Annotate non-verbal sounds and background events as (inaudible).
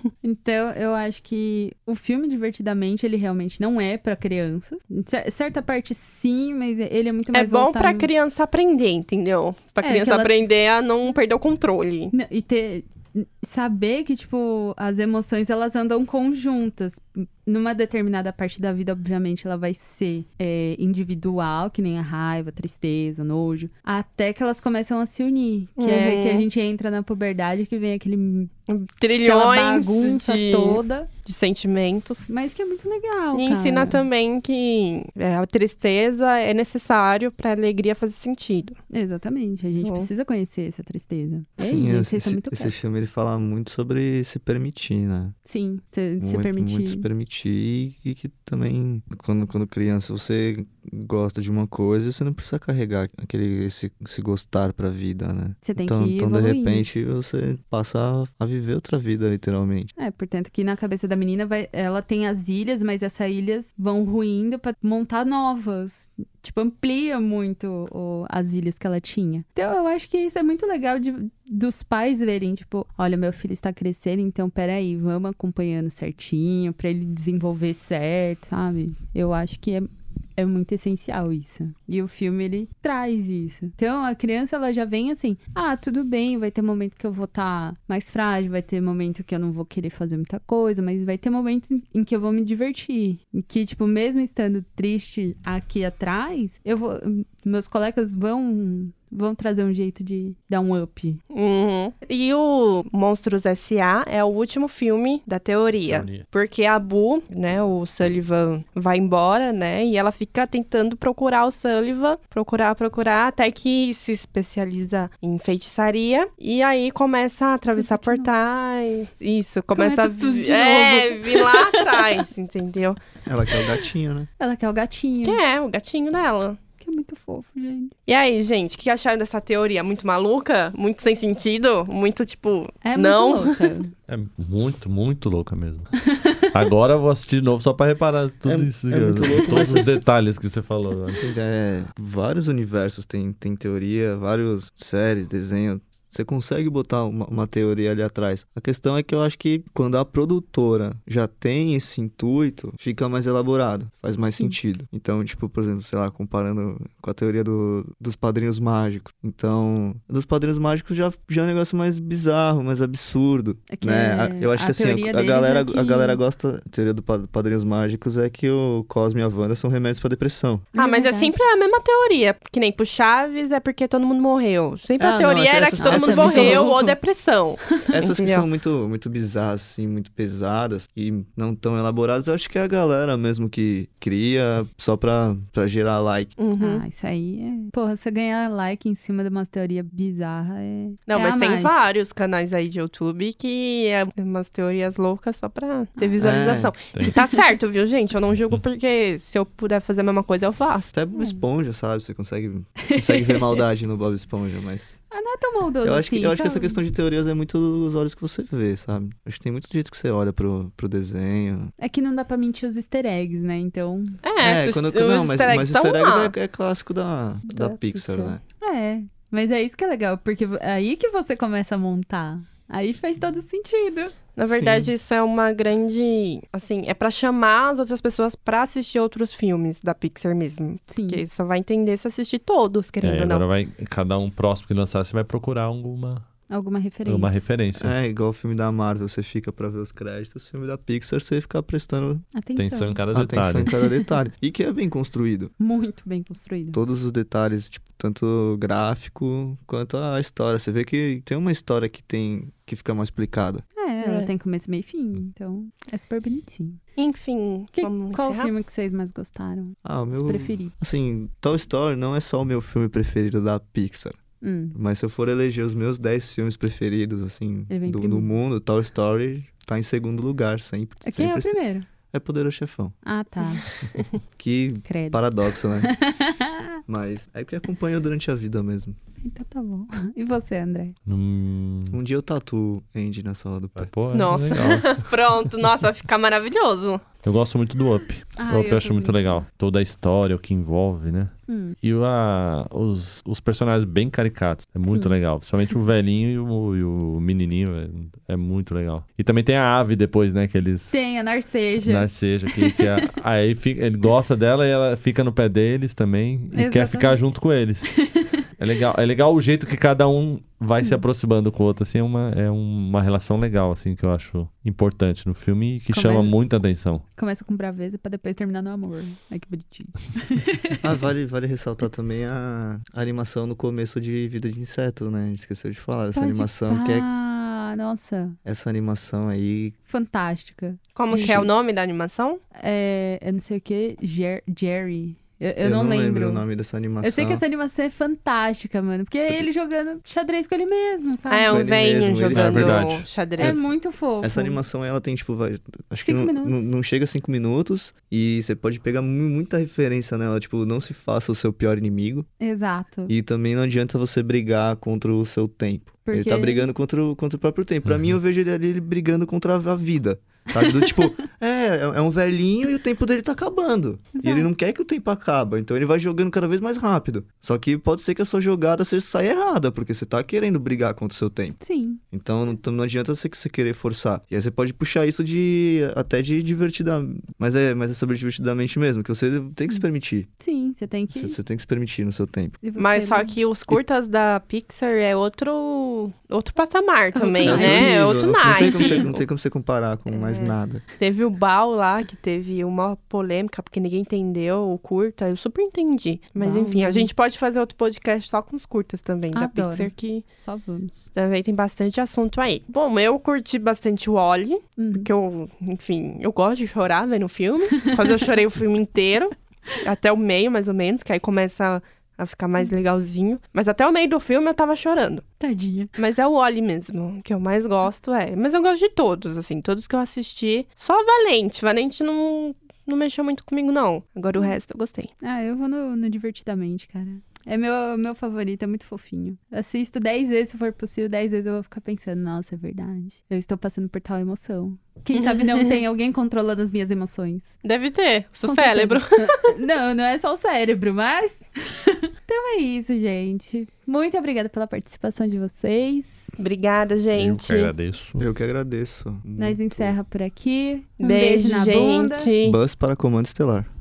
então, eu acho que o filme, divertidamente, ele realmente não é pra crianças. Cer- Certa parte sim, mas ele é muito mais é bom pra voltado- criança aprender, entendeu? Pra É, que criança ela- aprender a não perder o controle. Não, e ter saber que tipo as emoções elas andam conjuntas numa determinada parte da vida obviamente ela vai ser é, individual que nem a raiva a tristeza o nojo até que elas começam a se unir que é Uhum. que a gente entra na puberdade que vem aquele aquela Trilhões bagunça de, toda de sentimentos. mas que é muito legal E cara. ensina também que é, a tristeza é necessário pra alegria fazer sentido. exatamente a gente Bom. precisa conhecer essa tristeza é Sim, gente esse, vocês são muito esse quietos. filme ele fala muito sobre se permitir, né? sim se, se muito, permitir muito se permitir e que também quando, quando criança você gosta de uma coisa você não precisa carregar aquele esse, esse gostar pra vida, né? você tem Então, que ir então de evoluindo. repente você passa a- a viver outra vida literalmente. É, portanto, que na cabeça da menina vai, ela tem as ilhas, mas essas ilhas vão ruindo pra montar novas. Tipo, amplia muito o- as ilhas que ela tinha. Então, eu acho que isso é muito legal de- dos pais verem, tipo, olha, meu filho está crescendo, então peraí, vamos acompanhando certinho pra ele desenvolver certo, sabe? Eu acho que é, é muito essencial isso. E o filme, ele traz isso. Então, a criança, ela já vem assim: ah, tudo bem, vai ter momento que eu vou estar mais frágil, vai ter momento que eu não vou querer fazer muita coisa, mas vai ter momentos em- em que eu vou me divertir. Em que, tipo, mesmo estando triste aqui atrás, eu vou. Meus colegas vão. Vão trazer um jeito de dar um up. Uhum. E o Monstros S.A. é o último filme da teoria. Teoria. Porque a Bu, né, o Sullivan vai embora, né, e ela fica tentando procurar o Sullivan, procurar, procurar, até que se especializa em feitiçaria, e aí começa a atravessar Tudo de novo. portais, isso, começa, a Começa tudo vi- de é, vir lá atrás, entendeu? Ela quer o gatinho, né? Ela quer o gatinho. Que é, o gatinho dela. Que é muito fofo, gente. E aí, gente, o que acharam dessa teoria? Muito maluca? Muito sem sentido? Muito, tipo, É Não. muito louca. É muito, muito louca mesmo. (laughs) Agora eu vou assistir de novo só pra reparar tudo É- isso. é cara. muito louco, todos mas- os detalhes que você falou. né? Assim, é, vários universos tem, tem teoria, vários séries, desenho. Você consegue botar uma, uma teoria ali atrás. A questão é que eu acho que quando a produtora já tem esse intuito, fica mais elaborado, faz mais sentido. Então, tipo, por exemplo, sei lá, comparando com a teoria do, dos padrinhos mágicos. Então, dos padrinhos mágicos já, já é um negócio mais bizarro, mais absurdo. É que né? é- A- Eu acho a que assim, teoria a, a deles galera, é que- a galera gosta. A teoria dos padrinhos mágicos é que o Cosme e a Wanda são remédios pra depressão. Ah, mas é Verdade. sempre a mesma teoria. Que nem pro Chaves é porque todo mundo morreu. Sempre Ah, a não, teoria essa- era essa- que todo essa mundo é muito morreu ou louco. depressão. Essas que Entendeu? são muito, muito bizarras, assim, muito pesadas e não tão elaboradas, eu acho que é a galera mesmo que cria só pra, pra gerar like. Uhum. Ah, isso aí é. Porra, você ganhar like em cima de uma teoria bizarra é. Não, é mas a tem mais. vários canais aí de YouTube que é umas teorias loucas só pra Ah. ter visualização. É, tem. que tá certo, viu, gente? Eu não julgo porque se eu puder fazer a mesma coisa, eu faço. Até Bob Esponja, sabe? Você consegue, consegue (laughs) ver maldade no Bob Esponja, mas. Ah, não é tão maldoso Eu acho, que, assim, eu acho que essa sabe? questão de teorias é muito os olhos que você vê, sabe? Acho que tem muito jeito que você olha pro, pro desenho. É que não dá pra mentir os easter eggs, né? Então. É, se os- quando. os não, mas, easter eggs mas tão easter eggs lá. é, é clássico da, Da da, Pixar, Pixar. né? É. Mas é isso que é legal, porque é aí que você começa a montar. Aí faz todo sentido. Na Sim. verdade, isso é uma grande. Assim, é pra chamar as outras pessoas pra assistir outros filmes da Pixar mesmo. Sim. Porque só vai entender se assistir todos, É, querendo ou agora não. vai, cada um próximo que lançar, você vai procurar alguma, Alguma referência. alguma referência. É, igual o filme da Marvel, você fica pra ver os créditos, o filme da Pixar, você fica prestando Atenção. Atenção em cada atenção detalhe. em (laughs) cada detalhe. E que é bem construído. Muito bem construído. Todos os detalhes, tipo, tanto gráfico quanto a história. Você vê que tem uma história que tem que fica mais explicada. É, ela É. tem começo, meio e fim. Então, é super bonitinho. Enfim, Que- vamos qual o encerrar? filme que vocês mais gostaram? Ah, o Os meu. preferidos? Assim, Toy Story não é só o meu filme preferido da Pixar. Hum. Mas se eu for eleger os meus 10 filmes preferidos, assim, Ele vem do, primeiro. do mundo, Toy Story tá em segundo lugar sempre. É Quem é sempre o está- primeiro? é Poderoso Chefão. Ah, tá. (laughs) Que Credo. Tá. paradoxo, (laughs) né? Mas é que acompanha durante a vida mesmo. Então tá bom. E você, André? Hum, Um dia eu tatuo Andy na sala do pé. pô, é Nossa. legal. Pronto, nossa, vai ficar maravilhoso. Eu gosto muito do Up. Ah, o Up eu acho muito também. legal. Toda a história, o que envolve, né? Hum. E o- a, os, os personagens bem caricatos. É muito Sim. legal. Principalmente o velhinho e o, e o menininho. É, é muito legal. E também tem a ave depois, né? Que eles... Tem a Narceja. Narceja, que, que a- aí fica- ele gosta dela e ela fica no pé deles também e quer Exatamente. ficar junto com eles. É legal, é legal o jeito que cada um vai se aproximando com o outro, assim, é uma, é uma relação legal, assim, que eu acho importante no filme e que Como chama é- muita atenção. Começa com braveza pra depois terminar no amor. Ai, que bonitinho. Ah, vale, vale ressaltar também a, a animação no começo de Vida de Inseto, né? A gente esqueceu de falar. Essa Pode animação que é. pá, Nossa, Essa animação aí. fantástica. Como que é o nome da animação? É, eu não sei o que, Jer- Jerry. Eu, eu não, o nome dessa animação. Eu sei que essa animação é fantástica, mano. Porque é ele jogando xadrez com ele mesmo, sabe? Ah, é Com um ele velhinho mesmo, ele jogando sabe. xadrez. É muito fofo. Essa animação, ela tem, tipo, vai, acho que Cinco não, minutos. não- não chega a cinco minutos e você pode pegar mu- muita referência nela. Tipo, não se faça o seu pior inimigo Exato. e também não adianta você brigar contra o seu tempo. Ele Porque- Uhum. tá brigando contra o, contra o próprio tempo. Pra mim, eu vejo ele ali ele brigando contra a vida. Sabe? (laughs) Do tipo, é, é um velhinho e o tempo dele tá acabando. E ele não quer que o tempo acaba, então ele vai jogando cada vez mais rápido. Só que pode ser que a sua jogada você saia errada, porque você tá querendo brigar contra o seu tempo. Sim. Então não, tam- não adianta você, que você querer forçar. E aí você pode puxar isso de até de divertidamente. Mas é, mas é sobre divertidamente mesmo, que você tem que se permitir. Sim, você tem que. Você, você tem que se permitir no seu tempo. e você- é né? Mas só que os curtas da Pixar é outro outro patamar também, É né? outro É nível, outro não, não, tem como você, não naipe. tem como você comparar com É. mais nada. Teve o Bal lá, que teve uma polêmica, porque ninguém entendeu o curta. Eu super entendi. Mas Baal, enfim, a né? gente pode fazer outro podcast só com os curtas também da Adoro. Pixar, que Só vamos. também tem bastante assunto aí. Bom, eu curti bastante o Wally, Hum. que eu, enfim, eu gosto de chorar vendo filme. Quase eu chorei o filme inteiro, até o meio mais ou menos, que aí começa a ficar mais legalzinho. Mas até o meio do filme eu tava chorando. Tadinha. Mas é o Wally mesmo, que eu mais gosto, é. Mas eu gosto de todos, assim, todos que eu assisti. Só o Valente. Valente não, não mexeu muito comigo, não. Hum. Agora o resto eu gostei. Ah, eu vou no, no Divertidamente, cara. É meu, meu favorito, é muito fofinho. Assisto 10 vezes, se for possível, 10 vezes eu vou ficar pensando, nossa, é verdade. Eu estou passando por tal emoção. Quem sabe não tem alguém controlando as minhas emoções. Deve ter, Com (laughs) seu cérebro. certeza. não, não é só o cérebro, mas Então é isso, gente. Muito obrigada pela participação de vocês. Obrigada, Eu que gente. (laughs) agradeço. Eu que agradeço. Nós Muito. encerra por aqui. Um Beijo, beijo, na bunda. gente. Bus para comando estelar.